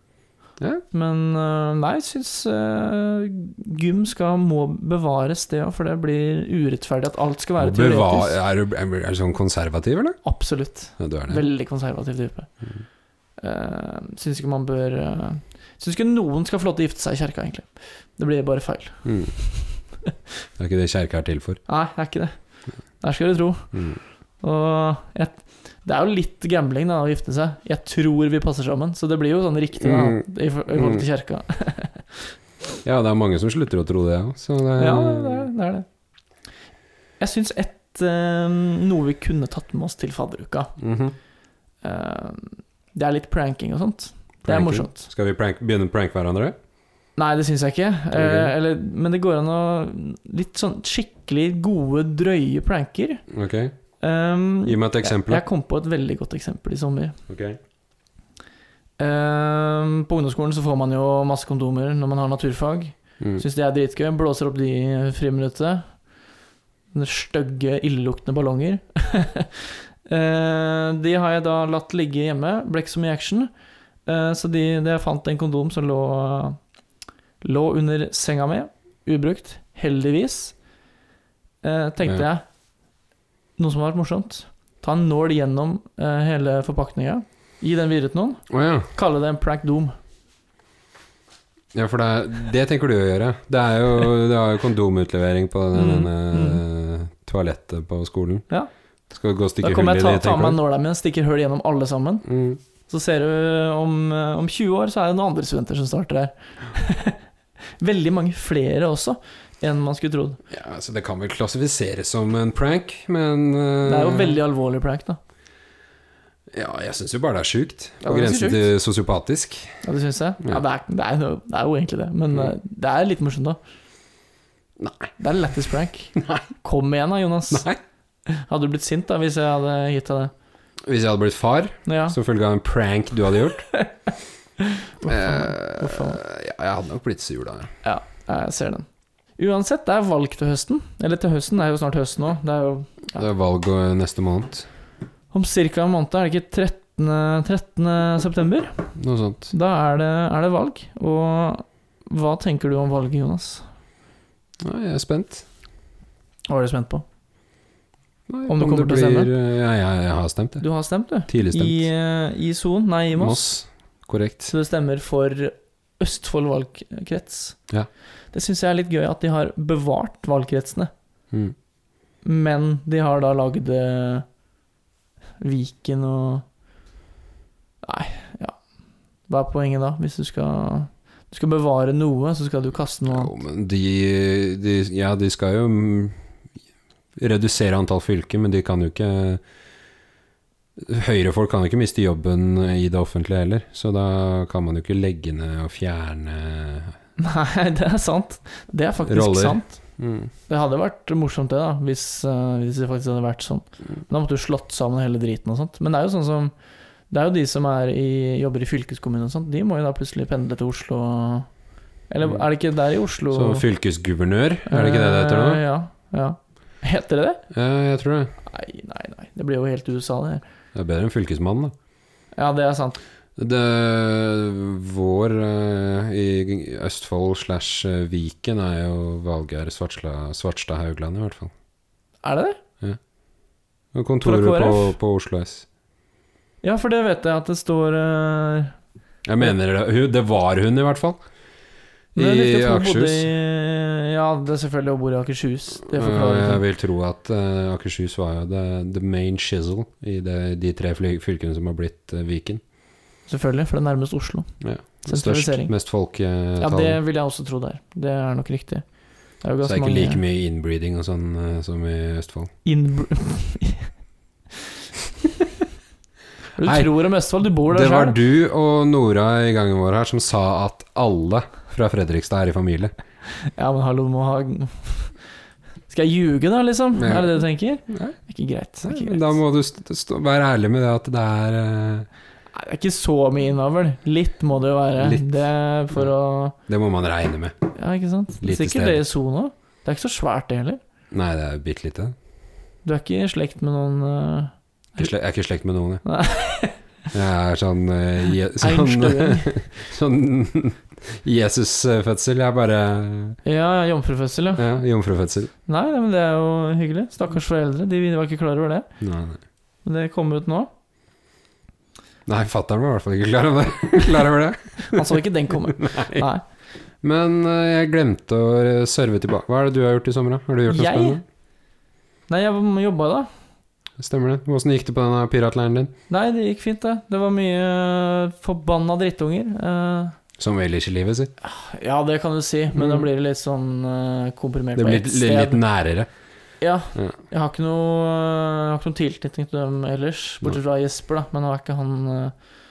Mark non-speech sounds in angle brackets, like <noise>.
Ja. Men eh, nei, jeg syns eh, gym skal må bevares, det òg, for det blir urettferdig at alt skal være Og bevar- teoretisk. Er du, er du sånn konservativ, eller? Absolutt. Ja, du er det. Veldig konservativ type. Mm. syns ikke man bør uh, Syns ikke noen skal få lov til å gifte seg i kjerka, egentlig. Det blir bare feil. Mm. Det er ikke det kjerka er til for. Nei, det er ikke det. Der skal du tro. Mm. Og jeg, det er jo litt gambling da, å gifte seg. Jeg tror vi passer sammen, så det blir jo sånn riktig da, Mm. i, for- i forhold til kirka. <laughs> Ja, det er mange som slutter å tro det òg, så det Ja, det er det. Er det. Jeg syns et eh, Noe vi kunne tatt med oss til fadderuka Mhm. eh, Det er litt pranking og sånt. Det er Pranking. morsomt. Skal vi prank, begynne å pranke hverandre? Nei, det syns jeg ikke. Tror du Eh, det? eller, men det går an å Litt sånn skikkelig gode, drøye pranker. Ok, Um, Gi meg et eksempel. Jeg, jeg kom på et veldig godt eksempel i sommer. Ok. Ehm, på ungdomsskolen så får man jo masse kondomer når man har naturfag. Mm. Syns det er dritgøy. Blåser opp de i friminuttet. Sånne Stygge, illeluktende ballonger. <laughs> Eh, de har jeg da latt ligge hjemme. Ble ikke så mye action. Eh, så de, det jeg fant en kondom som lå, lå under senga mi, ubrukt, heldigvis. Eh, tenkte Ja. jeg Noe som har vært morsomt. Ta en nål gjennom eh, hele forpakninga. Gi den videre til noen. Å ja. Kalle det en prank doom. ja, for det, er, det tenker du å gjøre. Det er jo, det er jo kondomutlevering på den, Mm, denne toalettet på skolen. Ja. Skal du gå og Da stikke hull kommer i jeg ta, det, ta tenker med du? nåla mi og stikker hull gjennom alle sammen. Mm. Så ser du om, eh, om 20 år så er det noen andre studenter som starter her. <laughs> Veldig mange flere også enn man skulle trodd. Ja, altså Det kan vel klassifiseres som en prank, men eh, Det er jo veldig alvorlig prank, da. Ja, jeg syns jo bare det er sjukt. Ja, På det er ganske grensen sjukt. til sosiopatisk. Ja, det syns jeg. Ja, Ja. Mm. det, er, det, er, jo- det er jo egentlig det, men eh, det er litt morsomt, da. Nei. Det er lettest prank. <laughs> Kom igjen da, Jonas. Nei. Hadde du blitt sint da hvis jeg hadde gitt deg det? Hvis jeg hadde blitt far Ja. som følge av en prank du hadde gjort Uff, eh, Uff, faen. ja, Jeg hadde nok blitt sur da. ja. Jeg ser den. Uansett, det er valg til høsten. Eller til høsten, det er jo snart høsten nå. Det er jo Ja. Det er valg eh, neste måned. om ca. en måned, er det ikke 13. 13. september? Noe sånt. Da er det, er det valg, og hva tenker du om valget, Jonas? Ja, jeg er spent. Hva er du spent på? Nei, Om du kommer til å stemme? eh, Ja, jeg, jeg har stemt, jeg. Du har stemt, du. Tidlig I, stemt. eh, I Son, nei, i Moss. Korrekt. Så du stemmer for Østfold valgkrets. Ja. Det syns jeg er litt gøy at de har bevart valgkretsene, Mm. men de har da lagd eh, Viken og Nei, ja. Hva er poenget da? Hvis du skal, du skal bevare noe, så skal du kaste noe Jo, men de, de Ja, de skal jo mm, redusere antall fylker, men de kan jo ikke Høyrefolk kan jo ikke miste jobben i det offentlige heller, så da kan man jo ikke legge ned og fjerne <laughs> Nei, det er sant. Det er faktisk Roller. sant. mm. Det hadde vært morsomt det, da, hvis, eh, hvis det faktisk hadde vært sånn. Mm. Men Da måtte du slått sammen hele driten og sånt. Men det er jo sånn som Det er jo de som er i, jobber i fylkeskommunen og sånt, de må jo da plutselig pendle til Oslo og Eller Mm. er det ikke der i Oslo Så fylkesguvernør, er det ikke det det heter Eh, nå? Ja. ja. Heter det det? Ja, jeg tror det. Nei, nei, nei. Det blir jo helt USA, det her. Det er bedre enn fylkesmann, da. Ja, det er sant. Det, vår eh, i Østfold slash eh, Viken er jo Valgeir Svartsla- Svartstad Haugland, i hvert fall. Er det det? Og kontoret Fra på, KrF? på Oslo S. Ja, for det vet jeg at det står eh, Jeg mener det. Hun, det var hun, i hvert fall. men jeg I visste at hun bodde Akershus. i- Ja, det er selvfølgelig hun bor i Akershus. Det Ja, forklarer jeg ting. vil tro at eh, Akershus var jo the, the main chisel i det, de tre fly, fylkene som har blitt eh, Viken. Selvfølgelig, for det er nærmest Oslo. Størst, Sentralisering. mest eh, Ja, folketall. det vil jeg også tro der. Det er nok riktig. Det er jo så det ganske er ikke mange like mye inbreeding og sånn eh, som i Østfold. innbr- <laughs> Du Nei, tror om Østfold, du bor der Det sjøl. var du og Nora i gangen vår her som sa at alle fra Fredrikstad er i familie. Ja, men hallo, må ha Skal jeg ljuge, da, liksom? Ja. Er det det du tenker? Nei. Det er ikke greit. Det er ikke, Men da greit. må du st stå, være ærlig med det at det er eh, Nei, det er ikke så mye innavl. Litt må det jo være. Litt. Det er for å Det må man regne med. Ja, ikke sant? Lite Sikkert sted. det i Sono. Det er ikke så svært, det heller. Nei, det er bitte lite. Du er ikke i slekt med noen eh, Ikke sle- Jeg er ikke i slekt med noen, jeg. Nei. <laughs> Jeg er sånn, eh, je <laughs> sånn, Einstøing. <laughs> sånn <laughs> Jesus-fødsel. Jeg er bare Ja, ja, jomfrufødsel, ja. ja, jomfrufødsel. Nei, nei, men det er jo hyggelig. Stakkars foreldre, de var ikke klar over det. Nei, nei. Men det kom ut nå. nei fatter'n var i hvert fall ikke klar over, <laughs> klar over det. Han så ikke den <laughs> komme. Nei. Men eh, jeg glemte å serve tilbake. Hva er det du har gjort i sommer, da? Har du gjort noe Jeg? spennende? Nei, jeg jobba da. Stemmer det. Åssen gikk det på denne piratleiren din? Nei, det gikk fint, det. Det var mye eh, forbanna drittunger. Eh, Som vel ikke livet, si. ja, det kan du si, men da Mm. blir det litt sånn eh, komprimert Det på blir ett litt, sted. litt nærere. Ja. Ja. Jeg har ikke noe, eh, jeg har ikke noen tilknytning til dem ellers, bortsett fra Jesper, da. Men nå er ikke han eh,